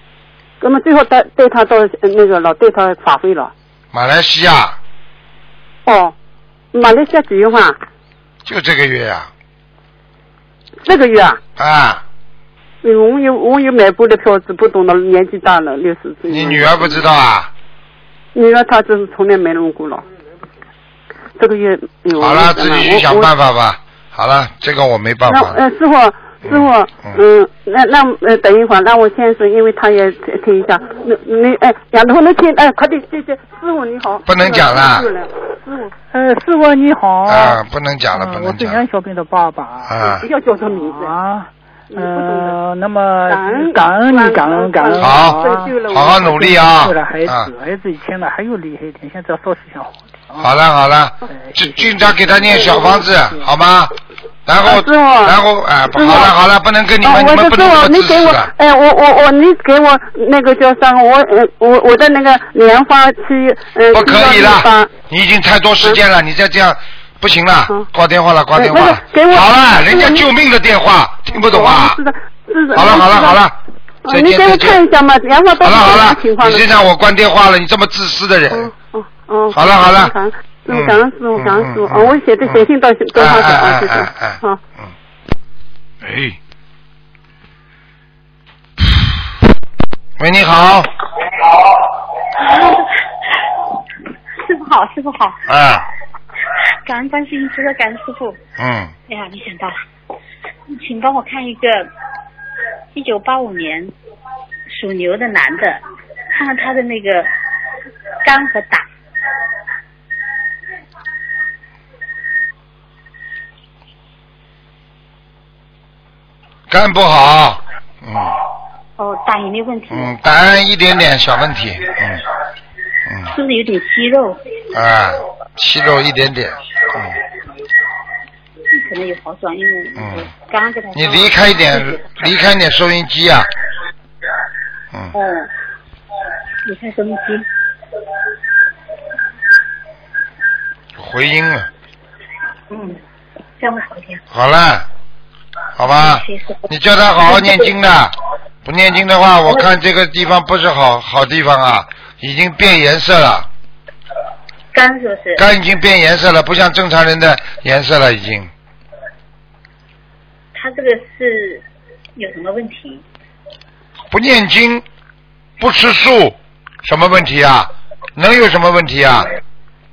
那么最后带带他到呃那个老带他法会了。马来西亚哦，马来西亚几月份啊？就这个月呀、这个月啊？啊，哎呦我有我有买过的票子，不懂的，年纪大了，六十岁。你女儿不知道啊？你说他就是从来没弄过了。这个月有好了，自己去想办法吧。好了，这个我没办那法。呃，师傅，师傅，嗯嗯，那那呃，等一会儿，让我先生，因为他也听听一下。那那哎，杨头，那听哎，快点，谢谢师傅你好。不能讲了师傅，呃，师傅你好，啊，不能讲了，嗯不我能是讲杨了小兵的爸爸啊不。要叫他名字。啊，你不懂呃，那么感恩感恩你，感恩感恩，哦好啊好好努力啊为了孩啊子，孩子以前呢还有厉害一点，现在稍事想好点啊。好了好了，哎就谢谢经常给他念小房子，好吗？然啊后师，傅然后，哎，不师傅好了好了，不能跟你啊，们，我你们不就是能我，这么你自给私啊我的，。哎，我我我，你给我那个叫啥？我呃，我我的那个莲花去，呃，不可以地了方，你已经太多时间了，你再这样不行了嗯，挂电话了，挂电话了哎那个给。我好了，师傅人家你救命的电话，听不懂啊是？的，是的。好了好了是的好了，啊再你见给再我看见一。下嘛，然后到好底了好什么了情，况你呢？这让我关电话了，你这么自私的人哦，哦，好了好了嗯师傅，感恩师傅，嗯感恩师傅。嗯哦，我写的写信到东方台啊，谢谢哎哎哎哎。好，哎。喂，你好，师傅好，师傅好，啊，感恩观世音菩萨，感恩师傅。嗯，哎呀，没想到，请帮我看一个一九八五年属牛的男的，看看他的那个肝和胆。肝不好，嗯哦，胆也没问题，嗯，胆一点点小问题，嗯是不是有点息肉？嗯，啊，息肉一点点，嗯，可能有好转，因为嗯我刚刚给他。你离开一点，离开一点收音机啊，嗯哦，离开收音机。回音了，嗯，这样会好一点。好了，好吧，谢谢师傅啊你叫他好好念经的，不念经的话，我看这个地方不是好好地方啊，已经变颜色了，肝是不是？肝已经变颜色了，不像正常人的颜色了，已经他这个是有什么问题？不念经，不吃素，什么问题啊？能有什么问题啊？